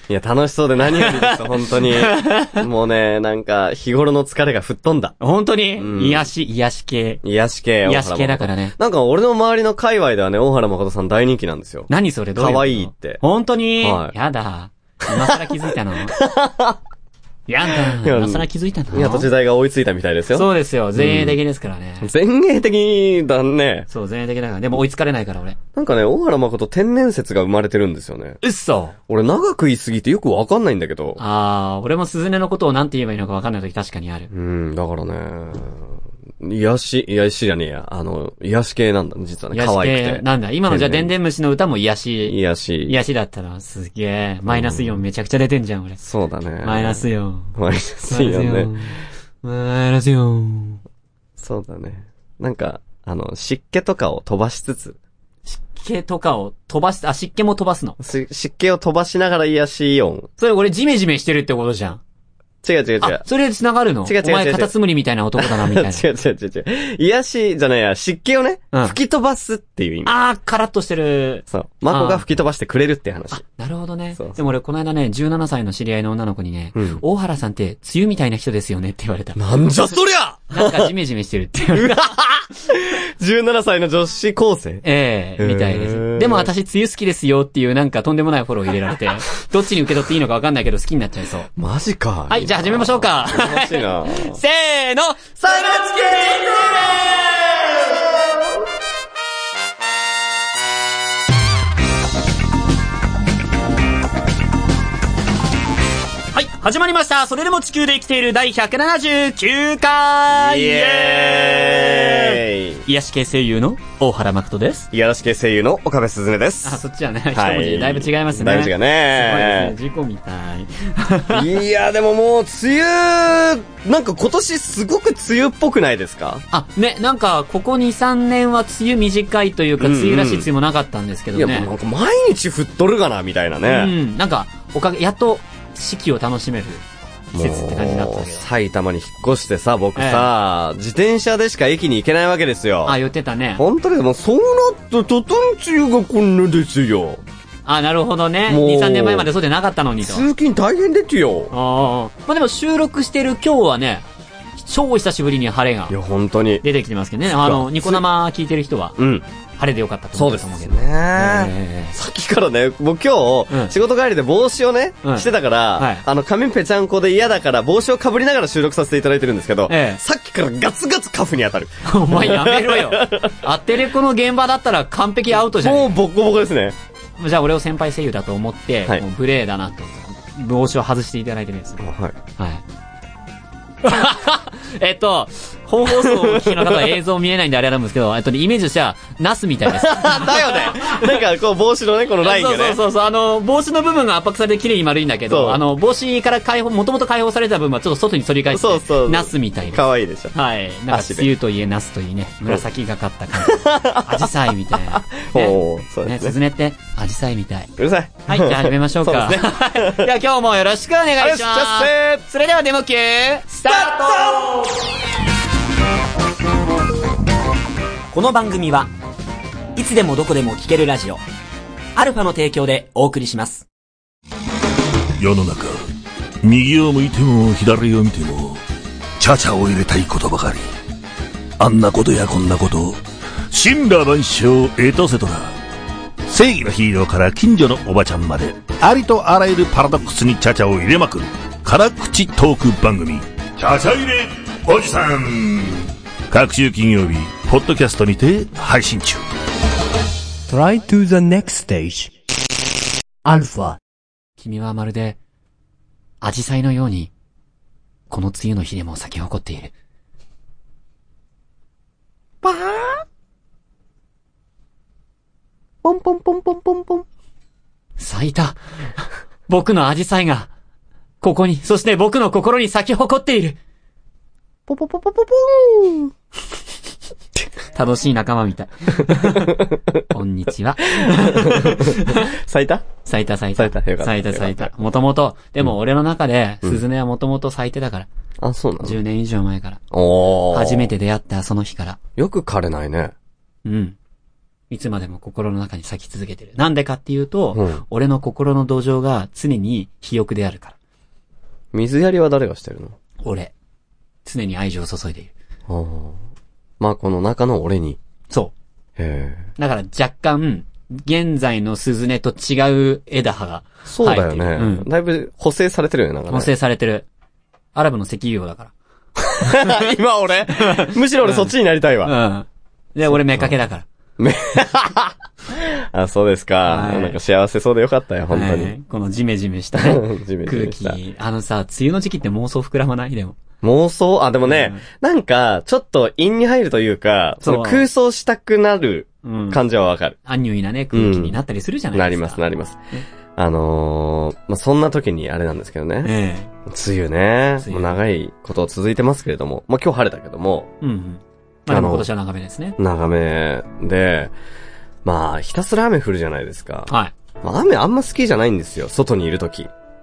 いや、楽しそうで何よ りです、本当に。もうね、なんか、日頃の疲れが吹っ飛んだ。本当に、うん癒し、癒し系。癒し系、。癒し系だかららね。なんか、俺の周りの界隈ではね、大原誠さん大人気なんですよ。何それどういうこと可愛いって本当に、はいやだ。今更気づいたのやいやだ。今更気づいたのいや、途中代が追いついたみたいですよ。そうですよ。前衛的ですからね。前衛的だね。そう、前衛的だから。でも追いつかれないから俺。なんかね、大原誠天然説が生まれてるんですよね。うっそ俺長く言いすぎてよくわかんないんだけど。あー、俺も鈴音のことをなんて言えばいいのかわかんない時確かにある。うん、だからね、癒し、癒しじゃねえや。あの、癒し系なんだ、実はね。癒可し愛系く、て。なんだ。今のじゃあ、で天ん然でん虫の歌も癒し、癒し。癒しだったら、すげえ。マイナスイオンめちゃくちゃ出てんじゃん、俺。そうだね。マイナ。スイオン。マイナスいよね。マイナスイオン。そうだね。なんか、あの、湿気とかを飛ばしつつ、湿気とかを飛ばす、あ、湿気も飛ばすの。し湿気を飛ばしながら癒しイオン。それ俺ジメジメしてるってことじゃん。違う違う違う。あ、それで繋がるの違う違う違うお前カタツムリみたいな男だな、みたいな。 違う違う違う違う。癒しじゃないや、湿気をね、うん吹き飛ばすっていう意味。あー、カラッとしてる。そう。マコが吹き飛ばしてくれるって話。なるほどね。そうそうでも俺この間ね、17歳の知り合いの女の子にね、うん大原さんって梅雨みたいな人ですよねって言われた。なんじゃそりゃなんかジメジメしてるって言わ れた。 !17 歳の女子高生。 ええみたいでへーす。でも私梅雨好きですよっていうなんかとんでもないフォロー入れられて、どっちに受け取っていいのかわかんないけど好きになっちゃいそう。マジか。はい、じゃあ始めましょうか。楽しせいなーの、サイバチキはい、始まりました。それでも地球で生きている第179回イイエーイエー癒し系声優の大原誠です。イいやらし系声優の岡部すずねであ、す。そっちはね、一はい文字だいぶ違いますね。だいぶ違うねすごいですね。事故みたい。いや、でももう、梅雨、なんか今年すごく梅雨っぽくないですかあ、ね、なんか、ここ2、3年は梅雨短いというか、うん梅うん雨らしい梅雨もなかったんですけどいや、ね。もうなんか毎日降っとるがな、みたいなうね。ん、なんか、おかげ、やっと、四季を楽しめる季節って感じだったもうけど。埼玉に引っ越してさ、僕さ、自転車でしか駅に行けないわけですよ。あ、言ってたね。本当にもうそうなった途端梅雨がこんなですよ。あ、なるほどね。もう2、3年前までそうでなかったのにと。通勤大変ですよ。ああ。まあでも収録してる今日はね、超久しぶりに晴れがいや、本当に。出てきてますけどね。あの、ニコ生聞いてる人は、うん。晴れでよかったとそう思でうとす思うけど。ね。えさっきからね、僕今日、うん仕事帰りで帽子をね、うんしてたから、はいあの、髪ぺちゃんこで嫌だから帽子をかぶりながら収録させていただいてるんですけど、ええさっきからガツガツカフに当たる。えお前やめろ よ。アテレコの現場だったら完璧アウトじゃん。もうボッコボコですね。じゃあ俺を先輩声優だと思って、はいもう無礼だなと。帽子を外していただいてるんです。はい。はい。 えっと、本放送をお聞きの方は映像見えないんであれなんですけど、えっとね、イメージとしては、ナスみたいです。あ、だよね。なんかこう帽子のね、このラインがそうね。そうそうそう、あの、帽子の部分が圧迫されて綺麗に丸いんだけそうど、あの、帽子から解放、もともと解放されてた部分はちょっと外に反り返して、そうそうナスみたいです。かわいいでしょ。はい。なんか、足で梅雨といえ、ナスといいね、紫がかった感じ。アジサイみたい な。ね、おーそうね、ですね。鈴音って、アジサイみたい。うるさい。はい、じゃあ始めましょうか。そうですね。じゃあ今日もよろしくお願いしまあす。れそれではデモ級、スタートこの番組はいつでもどこでも聞けるラジオアルファの提供でお送りします世の中右を向いても左を見てもチャチャを入れたいことばかりあんなことやこんなこと神羅万象エトセトラ正義のヒーローから近所のおばちゃんまでありとあらゆるパラドックスにチャチャを入れまくる辛口トーク番組「チャチャ入れおじさん」各週金曜日ポッドキャストにて配信中 Try to the next stage. Alpha. 君はまるで、アジサイのように、この梅雨の日でも咲き誇っている。ポンポンポンポンポンポン。咲いた。僕のアジサイが、ここに、そして僕の心に咲き誇っている。ポポポポポポーン。楽しい仲間みた い。こんにちは。咲いた咲いた咲いた。咲いたよかった咲いた咲いよたか。もともと、でも俺の中で、スズメはもともと咲いてたから。あ、そうなの10年以上前から。おー。初め。て出会ったその日から。よく枯れないね。うん。いつまでも心の中に咲き続けてる。なんでかっていうと、うん俺の心の土壌が常に肥沃であるから。水やりは誰がしてるの俺。常に愛情を注いでいる。あーまあ、この中の俺に。そへえ。う。だから若干、現在のスズネと違う枝葉がそうだよね。生えてるうんだいぶ補正されてるよね、なんか、ね。補正されてる。アラブの石油王だか 今俺むしろ俺そっちになりたいわ。ら。うん。で、俺目かけだから。あ、そうですかは。いなんか幸せそうでよかったよ、本当はいに。このジメジメ したねジメジ空メした気。あのさ、梅雨の時期って妄想膨らまないでも。妄想あ、でもね、なんか、ちょっと陰に入るというか、そそうの空想したくなるうん。感じはわかる。アンニュイなね、空気になったりするじゃなないでりすか。ます、なります。あのー、まあ、そんな時にあれなんですけどね。え梅雨ね。雨もう長いこと続いてますけれども。まあ、今日晴れたけども、え。うんうん。まあであもの今年は長めですね。長めで、まあ、ひたすら雨降るじゃないですか。はい。まあ、雨あんま好きじゃないんですよ、外にいる時。